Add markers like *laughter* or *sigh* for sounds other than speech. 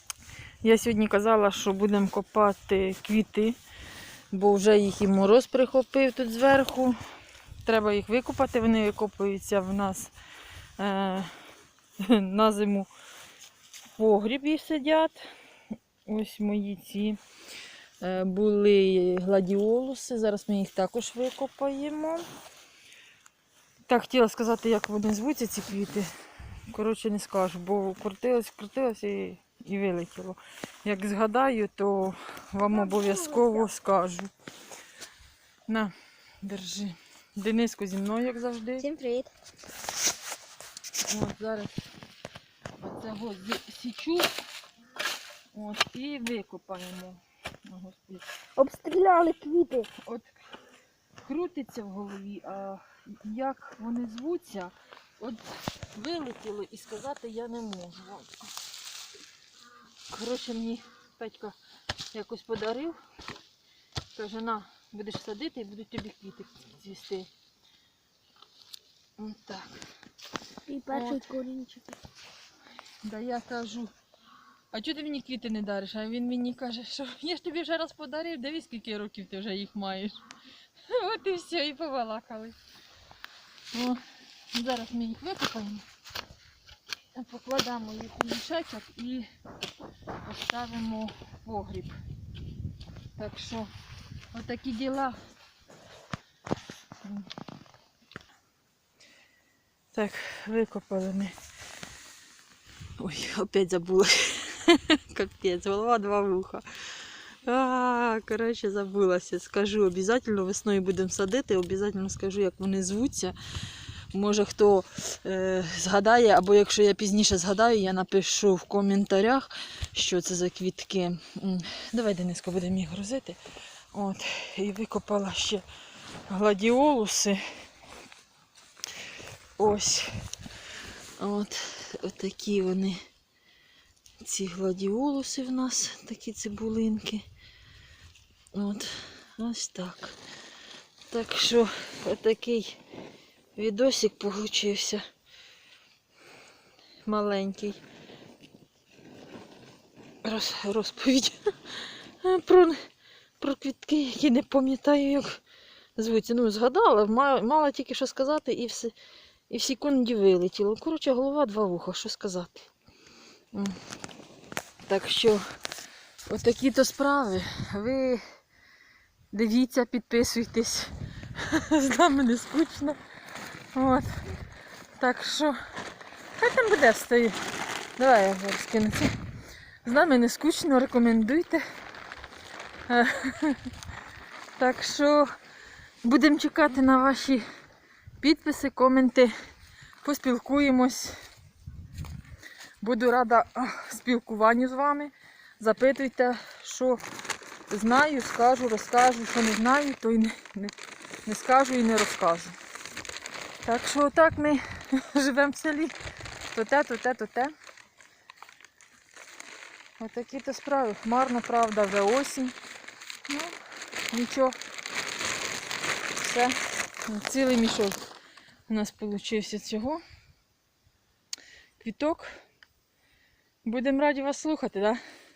Я сьогодні казала, що будемо копати квіти, бо вже їх і мороз прихопив тут зверху. Треба їх викопати, вони викопуються в нас е, *laughs* на зиму в погрібі сидять. Ось мої ці е, були гладіолуси. Зараз ми їх також викопаємо. Так, хотіла сказати, як вони звуться, ці квіти. Коротше, не скажу, бо крутилось, крутилось і, і вилетіло. Як згадаю, то вам обов'язково скажу. На, держи. Дениску зі мною, як завжди. Всім привіт. От зараз оце го січу. От, і викопаємо. Обстріляли квіти. От крутиться в голові, а як вони звуться, от вилетіло і сказати я не можу. Коротше, мені Петька якось подарив. Каже, на, будеш садити і будуть тобі квіти цвісти. От так. І перший От. корінчик. Да я кажу, а чого ти мені квіти не дариш? А він мені каже, що я ж тобі вже раз подарив, дивись, скільки років ти вже їх маєш. *laughs* От і все, і побалакали. О, зараз ми їх викопаємо, покладемо їх у мішечок і поставимо погріб. Так що, отакі діла. Так, викопали ми. Ой, опять забула. *laughs* Капець, голова два вуха. Коротше, забулася. Скажу, обов'язково весною будемо садити, обов'язково скажу, як вони звуться. Може хто е, згадає, або якщо я пізніше згадаю, я напишу в коментарях, що це за квітки. Давай, Дениско, будемо їх грузити. От, і викопала ще гладіолуси. Ось. От, отакі вони. Ці гладіолуси в нас, такі цибулинки. От, ось так. Так що отакий відосик получився. Маленький. Роз, розповідь про, про квітки, які не пам'ятаю, як звуться. Ну, згадала, мала, тільки що сказати і все. І в секунді вилетіло. Коротше, голова два вуха, що сказати. Так що, отакі то справи. Ви дивіться, підписуйтесь. *laughs* З нами не скучно. От. Так що, хай там буде стоїть. Давай я зараз кину. З нами не скучно, рекомендуйте. Е, *laughs* Так що будемо чекати на ваші підписи, коменти. Поспілкуємось. Буду рада спілкуванню з вами. Запитуйте, що знаю, скажу, розкажу, що не знаю, то й не, не, не скажу і не розкажу. Так що отак ми *laughs* живемо в селі. То те, то те. Отакі то справи. Хмарно, правда, вже осінь. Ну, нічого. Все. Цілий мішок у нас вийшов цього. Квіток. Будемо раді вас слухати, да?